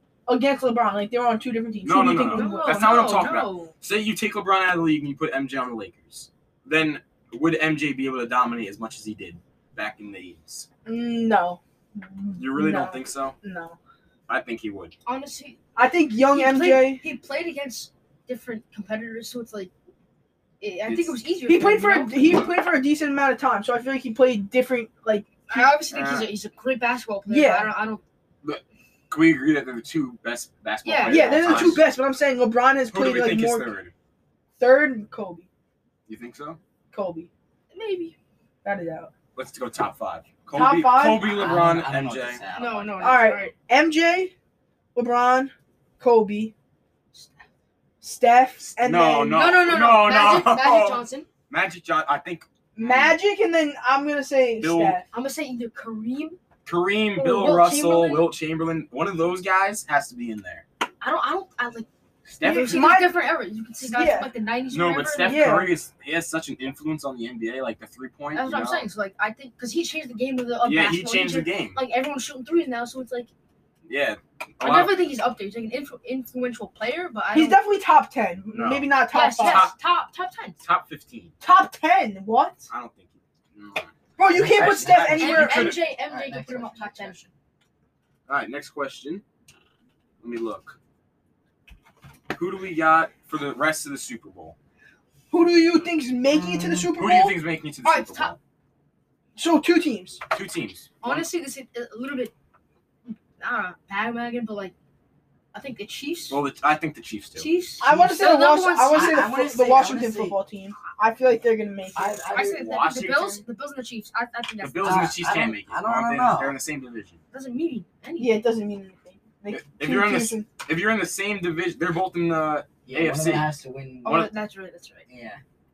against LeBron, like they're on two different teams. No, who do you no, think would no. win? That's not what I'm talking no. say you take LeBron out of the league and you put MJ on the Lakers, then would MJ be able to dominate as much as he did back in the 80s? No, You really No. don't think so? no. I think he would. Honestly, I think young he MJ. Played, he played against different competitors, so it's like it, I think It's- it was easier. He for played him, for you a, know? he played for a decent amount of time, so I feel like he played different. Like I obviously think he's a, he's a great basketball player. Yeah. but I don't. I don't Can we agree that they're the two best basketball Yeah. players? yeah, of all they're the time? two best. But I'm saying LeBron has Oh, Who do played we like think more. is third? Third, Kobe. You think so? Kobe, maybe. got it out. Let's go top five. Kobe, Top five? Kobe, I don't- LeBron, I don't know what to MJ. say. I don't No, watch no. basketball. All right. MJ, LeBron, Kobe, Steph, and No, then no. no, no, no, no, Magic, no. Magic Johnson. Magic John. I think Magic, and then I'm gonna say Bill- Steph. I'm gonna say either Kareem. Kareem, Oh, Bill Wilt Russell, Chamberlain? Wilt Chamberlain. One of those guys has to be in there. I don't. I don't. I like. Steph you Yeah, see my- different eras. You can see guys Yeah. from like the 90s. No, or but whatever, Steph and Yeah. Curry is he has such an influence on the NBA, like the three point. That's what I'm saying. So like, I think because he changed the game of the of Yeah, he basketball. changed the game. Like everyone's shooting threes now, so it's like Yeah, a I lot definitely think he's up there. He's like an influ- influential player, but I He's don't, definitely top ten. No. Maybe not top yes, five. yes, top top ten. of top fifteen. Top ten. What? I don't think. He, no. Bro, you can't put Next Steph question. And anywhere. could've- MJ MJ Alright, can next put him up question, top ten. next All right, next question. Let me look. Who do we got for the rest of the Super Bowl? Who do you think's making it to the Super Mm, Who do you Bowl? think is making it to the All right, Super top- So two teams. Bowl? Two teams. Honestly, this is a little bit I don't know bandwagon, but like I think the Chiefs. Well, the, I think the Chiefs do. Chiefs. I want to say So the number Washington. one's- I want to say I- the, I wanna fo- say- the I Washington wanna say- football team. I feel like they're gonna make it. I, I, I said the, the Washington? Bills, the Bills and the Chiefs. I, I think The that Bills and Uh, the Chiefs I can't don't- make it. I don't aren't they? know. They're in the same division. doesn't mean anything. yeah, it doesn't mean anything. Like, If- if two you're on the teams s- in- If you're in the same division, they're both in the. Yeah, one of them AFC. has to win. Oh, One- that's right. That's right. Yeah,